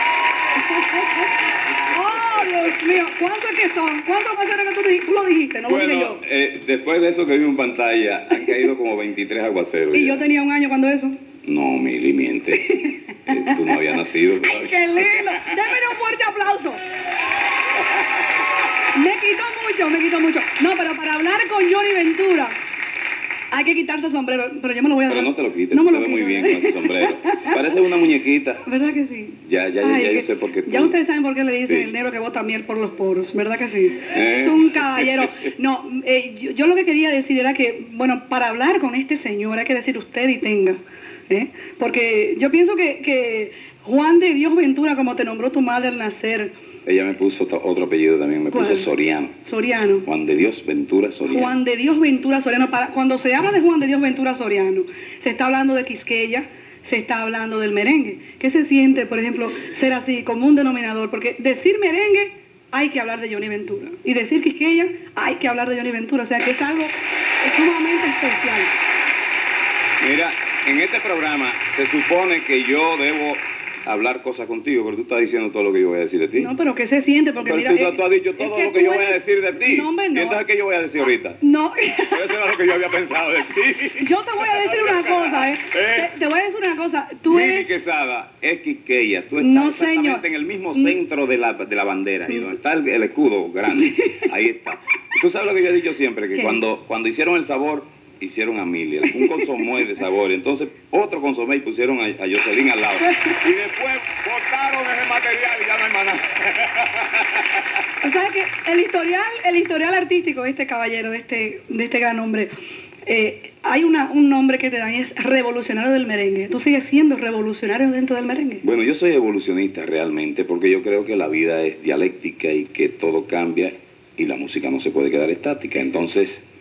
¡Oh, Dios mío! ¿Cuántos que son? ¿Cuántos aguaceros que tú, lo dijiste? No lo dije yo. eh, después de eso que vimos en pantalla, han caído como 23 aguaceros. Y ya. yo tenía un año cuando eso. No, Mili, miente. Eh, Tú no habías nacido. ¡Ay, qué lindo! Démele un fuerte aplauso. Me quitó mucho, me quitó mucho. No, pero para hablar con Johnny Ventura hay que quitarse el sombrero, pero yo me lo voy a Pero dar. no te lo quites, No me te lo muy bien con ese sombrero. Parece una muñequita. ¿Verdad que sí? Ya, ya, ya, Ay, ya yo sé por qué tú- Ya ustedes saben por qué le dicen Sí. el negro que bota miel por los poros, ¿verdad que sí? ¿Eh? Es un caballero. No, eh, yo, yo lo que quería decir era que, bueno, para hablar con este señor hay que decir usted y tenga. ¿eh? Porque yo pienso que, que Juan de Dios Ventura, como te nombró tu madre al nacer, Ella me puso otro, apellido también, me puso. Soriano. Soriano. Juan de Dios Ventura Soriano. Juan de Dios Ventura Soriano. Para, cuando se habla de Juan de Dios Ventura Soriano, se está hablando de Quisqueya, se está hablando del merengue. ¿Qué se siente, por ejemplo, ser así, como un denominador? Porque decir merengue hay que hablar de Johnny Ventura. Y decir Quisqueya hay que hablar de Johnny Ventura. O sea que es algo sumamente especial. Mira, en este programa se supone que yo debo hablar cosas contigo, pero tú estás diciendo todo lo que yo voy a decir de ti. No, pero ¿qué se siente? Porque Pero mira, tú, tú has dicho todo lo que yo voy a decir de ti. No, hombre, no. ¿Y entonces qué yo voy a decir ahorita? No. Eso era lo que yo había pensado de ti. Yo te voy a decir una cosa, ¿eh? ¿Eh? Te, te voy a decir una cosa. Tú Mili eres... Quesada es Quisqueya. Tú estás No, exactamente señor. en el mismo Mm. centro de la, de la bandera, y donde está el, el escudo grande. Ahí está. Tú sabes lo que yo he dicho siempre, que ¿Qué? cuando, cuando hicieron el sabor, hicieron a Mili, un consomé de sabor. Entonces, otro consomé y pusieron a, a Jocelyn al lado. Y después botaron ese material y ya no hay nada. O sea que el historial, el historial artístico de este caballero, de este, de este gran hombre, eh, hay una, un nombre que te dan y es revolucionario del merengue. Tú sigues siendo revolucionario dentro del merengue. Bueno, yo soy evolucionista realmente porque yo creo que la vida es dialéctica y que todo cambia y la música no se puede quedar estática. Entonces,